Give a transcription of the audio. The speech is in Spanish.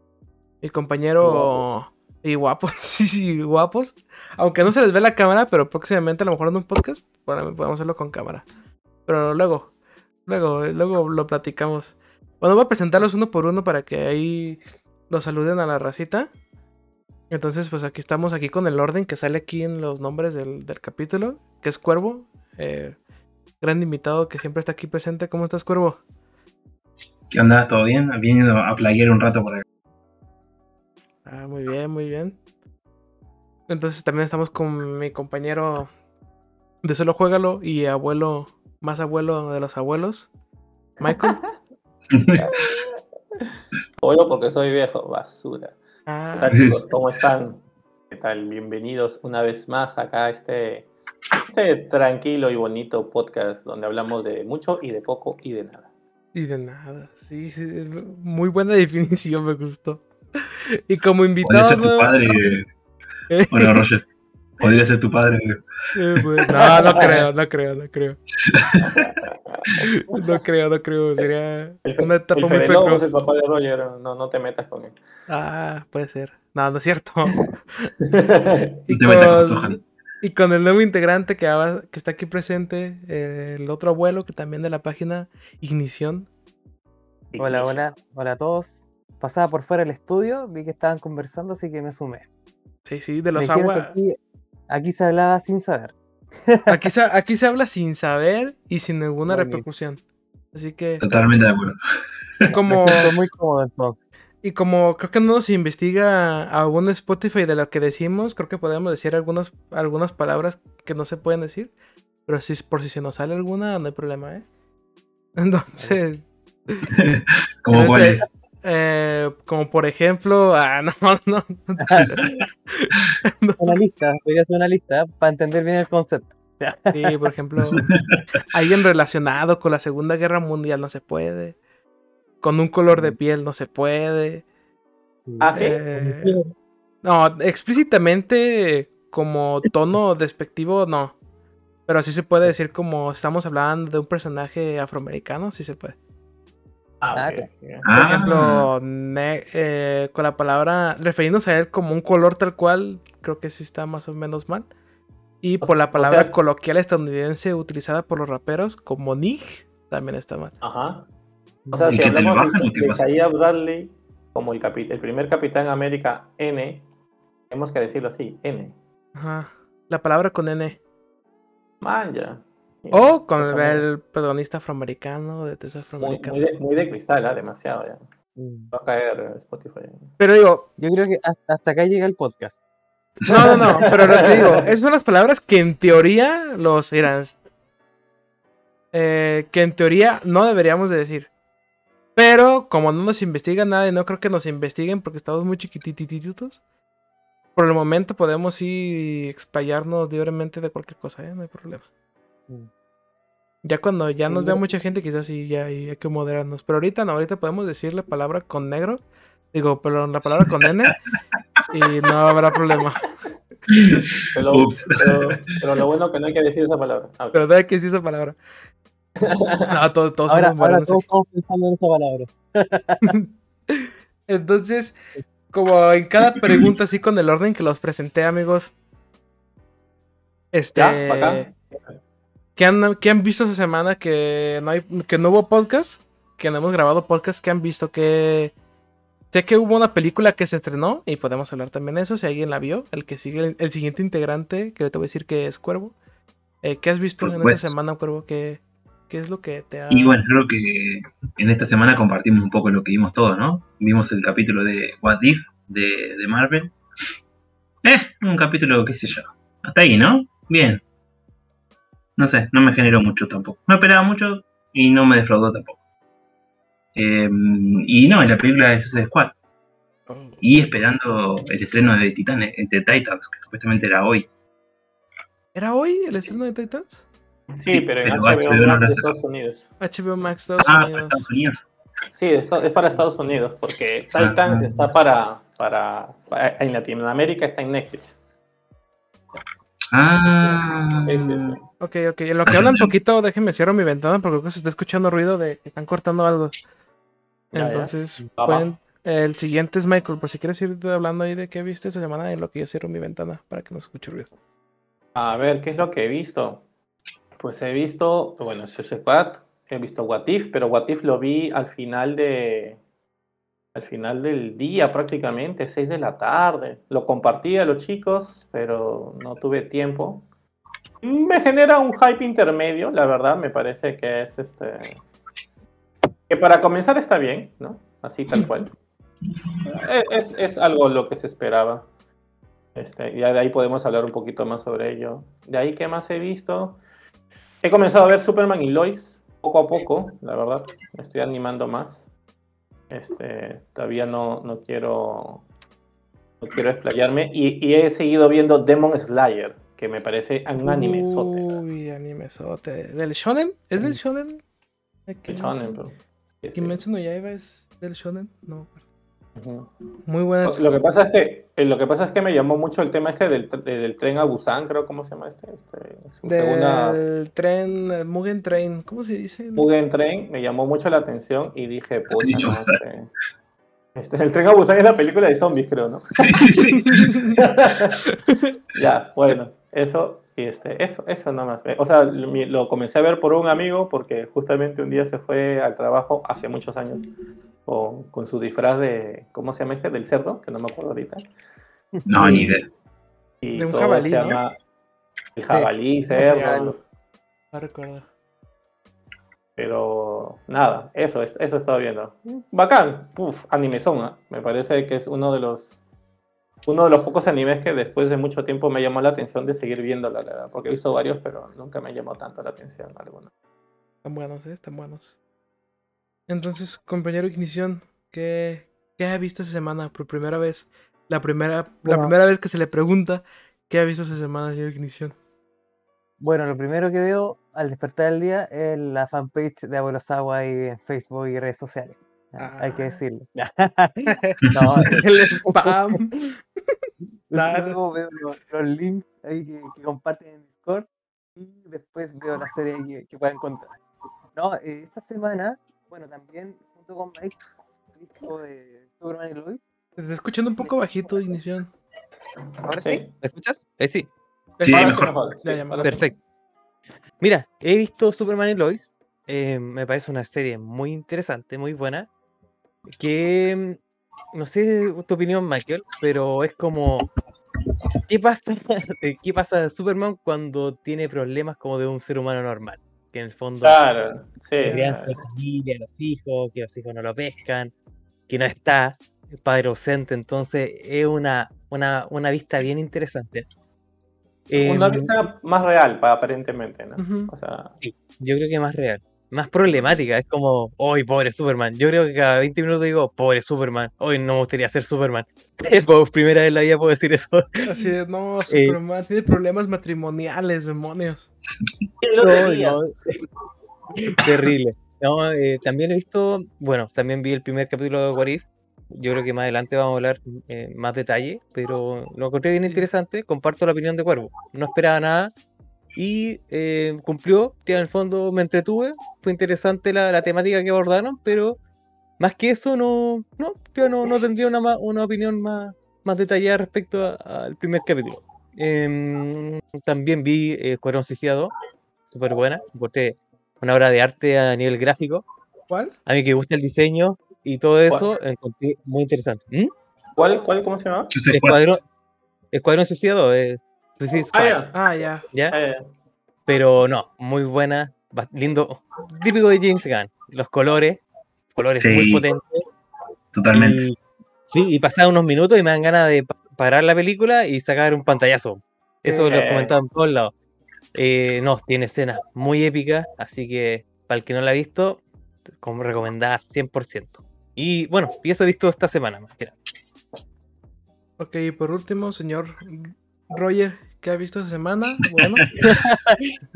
Mi compañero y guapos, sí, sí, guapos. Aunque no se les ve la cámara, pero próximamente a lo mejor en un podcast bueno, podemos hacerlo con cámara. Pero luego, luego, luego lo platicamos. Bueno, voy a presentarlos uno por uno para que ahí los saluden a la racita. Entonces, pues aquí estamos, aquí con el orden que sale aquí en los nombres del, del capítulo, que es Cuervo, eh, gran invitado que siempre está aquí presente. ¿Cómo estás, Cuervo? ¿Qué onda? ¿Todo bien? Viniendo a playar un rato por acá. Ah, muy bien, muy bien. Entonces también estamos con mi compañero de Solo Juégalo y abuelo, más abuelo de los abuelos, Michael. Abuelo porque soy viejo, basura. Ah. ¿Qué tal, chicos? ¿Cómo están? ¿Qué tal? Bienvenidos una vez más acá a este este tranquilo y bonito podcast donde hablamos de mucho y de poco y de nada. Y de nada, sí, sí muy buena definición, me gustó. Y como invitado. Podría ser tu padre. Bueno, Roger. Podría ser tu padre. Eh, pues, no, no creo, no creo, no creo. No creo, no creo. Sería una etapa muy precoz. el papá de Roger, no, no te metas con él. Ah, puede ser. No, no es cierto. y con, y con el nuevo integrante que, que está aquí presente, el otro abuelo que también de la página Ignición. Hola, hola, hola a todos. Pasaba por fuera del estudio, vi que estaban conversando, así que me sumé. Sí, sí, de los aguas. Aquí, se hablaba sin saber. Aquí se, aquí se habla sin saber y sin ninguna repercusión. Así que. Totalmente de acuerdo. Como... Me siento muy cómodo entonces. Y como creo que no se investiga algún Spotify de lo que decimos, creo que podemos decir algunas, algunas palabras que no se pueden decir. Pero si por si se nos sale alguna, no hay problema, ¿eh? Entonces. ¿Cómo? Eh, como por ejemplo, ah, no, no. Una lista, voy a hacer una lista para entender bien el concepto. Sí, por ejemplo, alguien relacionado con la Segunda Guerra Mundial no se puede con un color de piel no se puede. Ah, sí. Eh, no, explícitamente como tono despectivo, no. Pero sí se puede decir como estamos hablando de un personaje afroamericano, sí se puede. Ah, Por ah. ejemplo, eh, con la palabra, refiriéndose a él como un color tal cual, creo que sí está más o menos mal. Y por la palabra coloquial estadounidense utilizada por los raperos como nig, también está mal. Ajá. O sea, si hablamos de, Sayyid Bradley como el, el primer Capitán América N, tenemos que decirlo así, N. Ajá. La palabra con N. Man, ya. O con el protagonista afroamericano, de Tesla afroamericano. Muy, de, cristal, ¿eh? demasiado ya. Mm. Va a caer Spotify. Pero digo. Yo creo que hasta, acá llega el podcast. No, no, no, pero lo que digo, es son las palabras que en teoría los irán. Eh, que en teoría no deberíamos de decir. Pero como no nos investigan nada y no creo que nos investiguen porque estamos muy chiquitititos, por el momento podemos ir explayarnos libremente de cualquier cosa, ¿eh? no hay problema. Mm. Ya cuando ya nos vea mucha gente, quizás sí ya hay, que moderarnos. Pero ahorita no, ahorita podemos decir la palabra con negro. Digo, perdón, la palabra con N. y no habrá problema. Pero, lo bueno que no hay que decir esa palabra. Ah, pero no hay que decir esa palabra. No, todos, ahora, todos estamos pensando en esta palabra. Entonces, como en cada pregunta, así con el orden que los presenté, amigos. Este. ¿qué, han, ¿Qué han visto esa semana que no, hay, que no hubo podcast? Que no hemos grabado podcast. ¿Qué han visto? Que. Sé que hubo una película que se estrenó y podemos hablar también de eso si alguien la vio. El que sigue, el, siguiente integrante, que te voy a decir que es Cuervo. Eh, ¿Qué has visto en esta semana, Cuervo? que ¿Qué es lo que te ha... Y bueno, creo que en esta semana compartimos un poco lo que vimos todos, ¿no? Vimos el capítulo de What If de, de Marvel. Eh, un capítulo, qué sé yo. Hasta ahí, ¿no? Bien. No sé, no me generó mucho tampoco. No esperaba mucho y no me defraudó tampoco. Eh, y no, en la película de Suicide Squad. Oh. Y esperando el estreno de Titanes, de Titans, que supuestamente era hoy. ¿Era hoy el estreno de Titans? Sí, pero en HBO, Max de Estados Unidos. HBO Max Estados ah, Unidos. Estados Unidos. Sí, es, para Estados Unidos, porque ah, Titans ah. está para, para, En Latinoamérica está en Netflix. Ah. Sí, sí, sí. Ok, ok. En lo que hablan poquito, déjenme cierro mi ventana porque creo que se está escuchando ruido de que están cortando algo. Ya, ya. Entonces, pueden- el siguiente es Michael, por si quieres ir hablando ahí de qué viste esta semana en lo que yo cierro mi ventana para que no se escuche ruido. A ver, ¿qué es lo que he visto? Pues he visto, bueno, Squad, he visto What If, pero What If lo vi al final de al final del día prácticamente, 6 de la tarde. Lo compartí a los chicos, pero no tuve tiempo. Me genera un hype intermedio, la verdad, me parece que es este que para comenzar está bien, ¿no? Así tal cual. Eh, Es, es algo lo que se esperaba. Este, ya de ahí podemos hablar un poquito más sobre ello. De ahí, ¿qué más he visto? He comenzado a ver Superman y Lois poco a poco, la verdad. Me estoy animando más. Este, todavía no, no quiero no quiero explayarme. Y, y he seguido viendo Demon Slayer, que me parece un anime sote. Uy, anime sote. ¿Del shonen? ¿Es del shonen? Qué shonen, pero- sí, sí. Kimetsu no Yaiba es del shonen? No. Ujú. Muy buena. Lo que pasa es que eh, lo que pasa es que me llamó mucho el tema este del, del tren a Busan, creo cómo se llama este, este su segunda Del tren, eh, Mugen Train, ¿cómo se dice? Mugen Train me llamó mucho la atención y dije, pucha, no, este, este, el tren a Busan es la película de zombies, creo, ¿no? Sí, sí, sí. ya, bueno, eso y este, eso, eso nomás. O sea, lo comencé a ver por un amigo porque justamente un día se fue al trabajo hace muchos años con, con su disfraz de, ¿cómo se llama este? Del cerdo, que no me acuerdo ahorita. No, ni idea. Y De un todo jabalí, se ¿no? llama el jabalí, cerdo. No recuerdo. Pero nada, eso, es- eso he estado viendo. Bacán, Uf, animezón, ¿ah? me parece que es uno de los uno de los pocos animes que después de mucho tiempo me llamó la atención de seguir viéndola, la verdad, porque he visto varios, pero nunca me llamó tanto la atención alguno. Están buenos, ¿eh? Están buenos. Entonces, compañero Ignición, ¿qué, qué ha visto esta semana por primera vez? La primera, la primera vez que se le pregunta qué ha visto esta semana, señor Ignición. Bueno, lo primero que veo al despertar el día es la fanpage de Abuelo Sagua ahí en Facebook y redes sociales. Ah, Hay que Ah. decirlo. no, El spam. Luego veo los, los links ahí que, que comparten en Discord y después veo la serie que, que pueda encontrar. No, eh, esta semana, bueno, también junto con Mike, visto de Superman y Lois. Te está escuchando un poco bajito, Ignición. Ahora Sí. ¿me escuchas? Ahí sí. Mejor. Ya, ya. Perfecto. Mira, he visto Superman y Lois. eh, me parece una serie muy interesante, muy buena. Que mm, no sé tu opinión, Michael, pero es como. ¿Qué pasa, eh, ¿Qué pasa de Superman cuando tiene problemas como de un ser humano normal? Que en el fondo Claro, sí. la crianza de familia, los hijos, que los hijos no lo pescan, que no está, el padre ausente, entonces es una, una, una vista bien interesante. Una Em, vista más real, pa- aparentemente, ¿no? O sea, Yo creo que más real, más problemática. Es como, hoy pobre Superman. Yo creo que cada 20 minutos digo, pobre Superman. Hoy no me gustaría ser Superman. Por primera vez en la vida puedo decir eso. Así de, no, Eh. Superman tiene problemas matrimoniales, demonios. ¿quién lo No, no. Terrible. No, eh, también he visto, bueno, también vi el primer capítulo de What If. Yo creo que más adelante vamos a hablar eh, más detalle, pero lo encontré bien interesante. Comparto la opinión de Cuervo. No esperaba nada y eh, cumplió. Que en el fondo me entretuve. Fue interesante la, la temática que abordaron, pero más que eso, no, no, yo no, no tendría una, una opinión más, más detallada respecto al primer capítulo. Em, también vi eh, Escuadrón Suiciado, súper buena. Encontré una obra de arte a nivel gráfico. ¿Cuál? A mí que gusta el diseño y todo eso, encontré muy interesante. ¿Mm? ¿Cuál, cuál, cómo se llama? Escuadrón, Escuadrón Suiciado, eh, Suicide Ah, Squad, ya. Ah, ya. ¿ya? Ah, ya. Pero no, muy buena, lindo, típico de James Gunn. Los colores, colores muy potentes. Totalmente. Y, sí, y pasar unos minutos y me dan ganas de pa- parar la película y sacar un pantallazo. Eso lo Eh. comentaba en todos lados. Eh, no, tiene escenas muy épicas, así que para el que no la ha visto, como recomendada 100%. Y bueno, y eso he visto esta semana más que nada. Ok, y por último, señor Roger, ¿qué ha visto esta semana? Bueno.